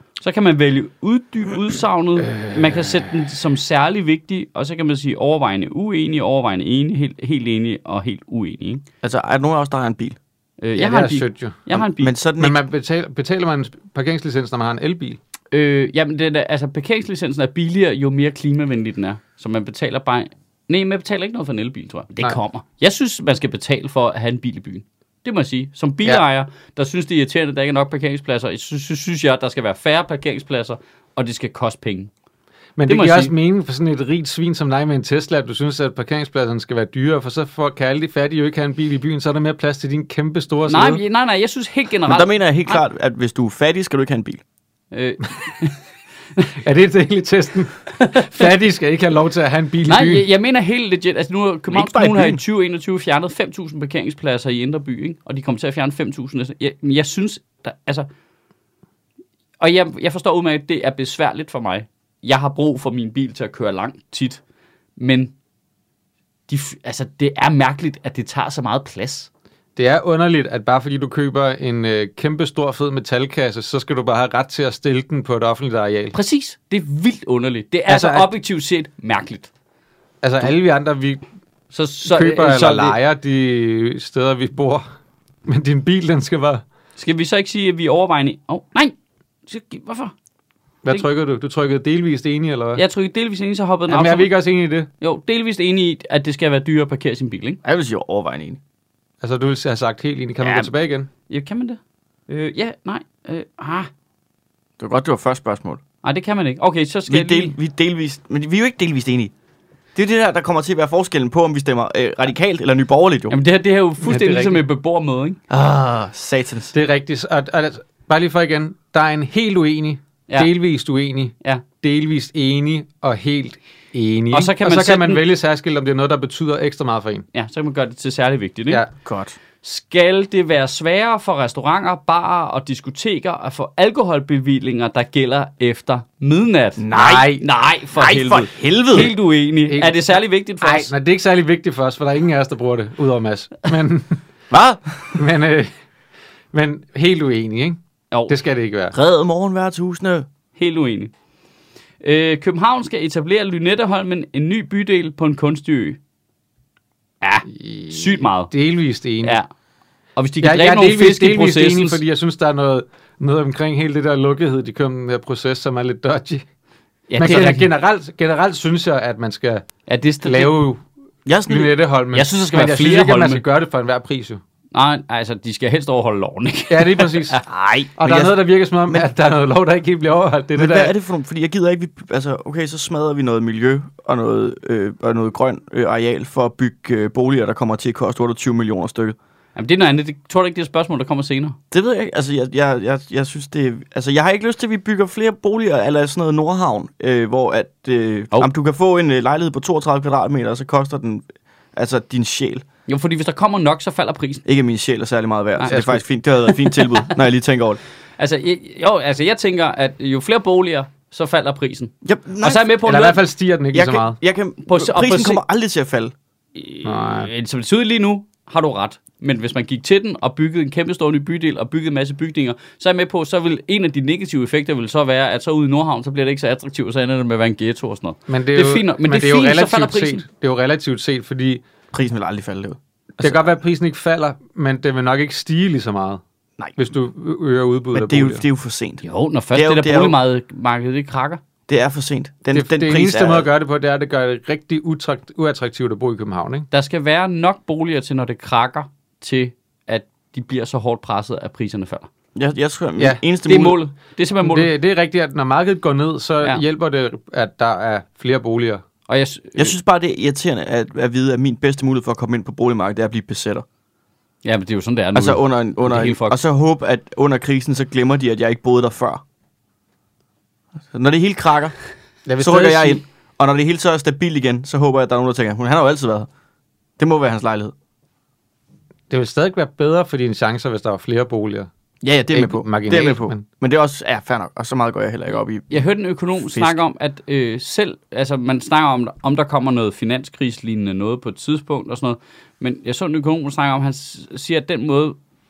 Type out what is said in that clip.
Så kan man vælge uddyb udsagnet. Man kan sætte den som særlig vigtig, og så kan man sige overvejende uenig, overvejende enig, helt, helt enig og helt uenig. ikke? Altså, er der nogen af os, der har en bil? Øh, Ja, jeg, det har er en bil. sødt jo. jeg har en bil. Men så er den Men ikke... man betaler, betaler man en sp- parkeringslicens, når man har en elbil? Øh, jamen, den er, altså, parkeringslicensen er billigere, jo mere klimavenlig den er. Så man betaler bare... Nej, man betaler ikke noget for en elbil, tror jeg. Det Nej. Nej. kommer. Jeg synes, man skal betale for at have en bil i byen. Det må jeg sige. Som bilejer, ja. der synes det er irriterende, at der ikke er nok parkeringspladser, så synes, synes jeg, at der skal være færre parkeringspladser, og det skal koste penge. Men Det det, må det giver jeg også sige. mening for sådan et rigt svin som dig med en Tesla, at du synes, at parkeringspladserne skal være dyre, for så får, kan alle de fattige jo ikke have en bil i byen, så er der mere plads til din kæmpe store Nej, sæde. men- nej, nej, jeg synes helt Men der generelt... mener jeg helt klart, at hvis du er fattig, skal du ikke have en bil. Øh, Er det egentlig testen? Fattige skal ikke have lov til at have en bil nej, i byen. jeg, jeg mener helt legit... Altså, nu har Københavns bare i Kommune har i byen. 2021 fjernet 5.000 parkeringspladser i Indre By, ikke? og de kommer til at fjerne 5.000. næste- Jeg, men jeg synes, der, altså... Og jeg, jeg forstår udmærket, at det er besværligt for mig. Jeg har brug for min bil til at køre langt tit, men de, f- altså, det er mærkeligt, at det tager så meget plads. Det er underligt, at bare fordi du køber en øh, kæmpe stor fed metalkasse, så skal du bare have ret til at stille den på et offentligt areal. Præcis, det er vildt underligt. Det Altså, er altså, at- altså objektivt set mærkeligt. Altså alle vi andre, vi Så, så, køber øh, eller det- lejer de steder, vi bor. Men din bil, den skal bare... Skal vi så ikke sige, at vi er overvejende... Åh, oh, nej! Så- Hvorfor? Hvad Det- trykker du? Du trykkede delvist enig, eller hvad? Jeg trykkede delvis enig, så hoppede den Jamen, op. er så- vi ikke også enige i det? Jo, delvist enig i, at det skal være dyrere at parkere sin bil, ikke? Jeg vil sige overvejende enig. Altså, du ville have sagt helt enig. Kan man Ja. gå tilbage igen? Ja, kan man det? Øh, ja, nej. Øh, ah, Det var godt, det var første spørgsmål. nej, det kan man ikke. Okay, så skal Vi er, jeg lige... del, vi er delvist, men vi er jo ikke delvist enige. Det er det der, der kommer til at være forskellen på, om vi stemmer øh, radikalt eller nyborgerligt, jo. Jamen, det her, det her er jo fuldstændig Ja, ja, det er ligesom et beboermøde, ikke? Ah, satans. Det er rigtigt. Og, og, altså, bare lige for igen. Der er en helt uenig, Ja. ja. delvist uenig, Ja. delvist enig og helt enig. Og så ikke? kan og man så sætte kan man den- vælge særskilt, om det er noget, der betyder ekstra meget for en. ja, så kan man gøre det til særlig vigtigt, ikke? Ja. Godt. Skal det være sværere for restauranter, barer og diskoteker at få alkoholbevillinger, der gælder efter midnat? Nej. Nej, for Nej, helvede. for helvede. Helt uenig. Helt- Er det særlig vigtigt for Nej, os? nej, det er ikke særlig vigtigt for os, for der er ingen af os, der bruger det, udover Mads. Men, Hvad? men, øh, men helt uenig, ikke? Jo, Det skal det ikke være. Red morgen hver tusinde. Helt uenig. Øh, København skal etablere Lynetteholmen, en ny bydel på en kunstig ø. Ja, sygt meget. Delvist enig. Ja. Og hvis de kan Jeg, dræbe jeg er nogle delvist, fisk i delvist processen, enig, fordi jeg synes, der er noget, noget omkring hele det der lukkethed, de kører med den her proces, som er lidt dodgy. Ja, Men det er gen- rigtigt. generelt, generelt synes jeg, at man skal Ja, det er stadig... lave Jeg er sådan, lidt- Lynetteholmen. Jeg synes, der skal Men være jeg synes flere ikke, at man holme. skal gøre det for enhver pris, jo. Nej, altså, de skal helst overholde loven, ikke? Ja, det er præcis. Nej. Og der er noget, der virker som om, men, at der er noget lov, der ikke helt bliver overholdt. Det er Men det, hvad er der, det for nogle? Fordi jeg gider ikke, vi, altså okay, så smadrer vi noget miljø og noget, øh, og noget grøn øh, areal for at bygge øh, boliger, der kommer til at koste 28 millioner stykket. Jamen, det er noget andet. Det, tror du ikke, det er et spørgsmål, der kommer senere? Det ved jeg ikke. Altså, jeg, jeg, jeg, jeg synes, det er- Altså, jeg har ikke lyst til, at vi bygger flere boliger, eller sådan noget Nordhavn, øh, hvor at... Øh, Jo. oh. om du kan få en øh, lejlighed på 32 kvadratmeter, og så koster den... Altså, din sjæl. Jo, fordi hvis der kommer nok, så falder prisen. Ikke at min sjæl er særlig meget værd, Nej, så jeg det er faktisk fint. Det har været et fint tilbud, når jeg lige tænker over det. Altså, jeg- jo, altså, jeg tænker, at jo flere boliger, så falder prisen. Jeg, nej, Og så er jeg med på, eller i hvert at fald stiger den ikke jeg lige så kan, meget. jeg kan, På se- og på prisen se- kommer aldrig til at falde. Nej. Øh, som det ser ud lige nu, har du ret. Men hvis man gik til den og byggede en kæmpe stor ny bydel og byggede en masse bygninger, så er jeg med på, så vil en af de negative effekter vil så være, at så ude i Nordhavn, så bliver det ikke så attraktivt, og så ender det med at være en ghetto og sådan noget. Men det er, Det er jo, fint nok, men det er jo fint, så falder relativt prisen. set. Det er jo relativt set, fordi det Prisen vil aldrig falde, det kan godt være, at prisen ikke falder, men det vil nok ikke stige lige så meget, Nej. hvis du ø- øger udbuddet Men af det er, jo, boliger. det er jo for sent. Jo, når først Det er jo- det, det det der er jo- boligmarked det krakker. Det er for sent. Den, det, den det pris eneste er, måde at gøre det på, det er, at det gør det rigtig utrakt- uattraktivt at bo i København. Ikke? Der skal være nok boliger til, når det krakker, til at de bliver så hårdt presset, at priserne falder. Jeg, jeg tror, Ja, ja, eneste Det er mulighed- målet. Det er simpelthen målet. Det, det er rigtigt, at når markedet går ned, så Ja. ja. hjælper det, at der er flere boliger. Og jeg, s- Jeg synes bare, det er irriterende at, at vide, at min bedste mulighed for at komme ind på boligmarkedet, det er at blive besætter. ja, men det er jo sådan, det er nu. Altså under en, under Det er en, helt fucked. og så håbe, at under krisen, så glemmer de, at jeg ikke boede der før. Så når det hele krakker, Jeg så rykker jeg ind. Og når det hele så er stabilt igen, så håber jeg, at der er nogen, der tænker, hun han har jo altid været her. Det må være hans lejlighed. Det vil stadig være bedre for dine chancer, hvis der var flere boliger. Ja, ja, det er Ikke med på. Det er marginalt, med på. Men, men- men det er også, ja, fair nok. Og så meget går jeg heller ikke op i. Jeg hørte en økonom Fisk. snakke om, at øh, selv, altså man snakker om, om der kommer noget finanskrislignende noget på et tidspunkt og sådan noget, men jeg så en økonom snakke om, han s- siger, at den måde,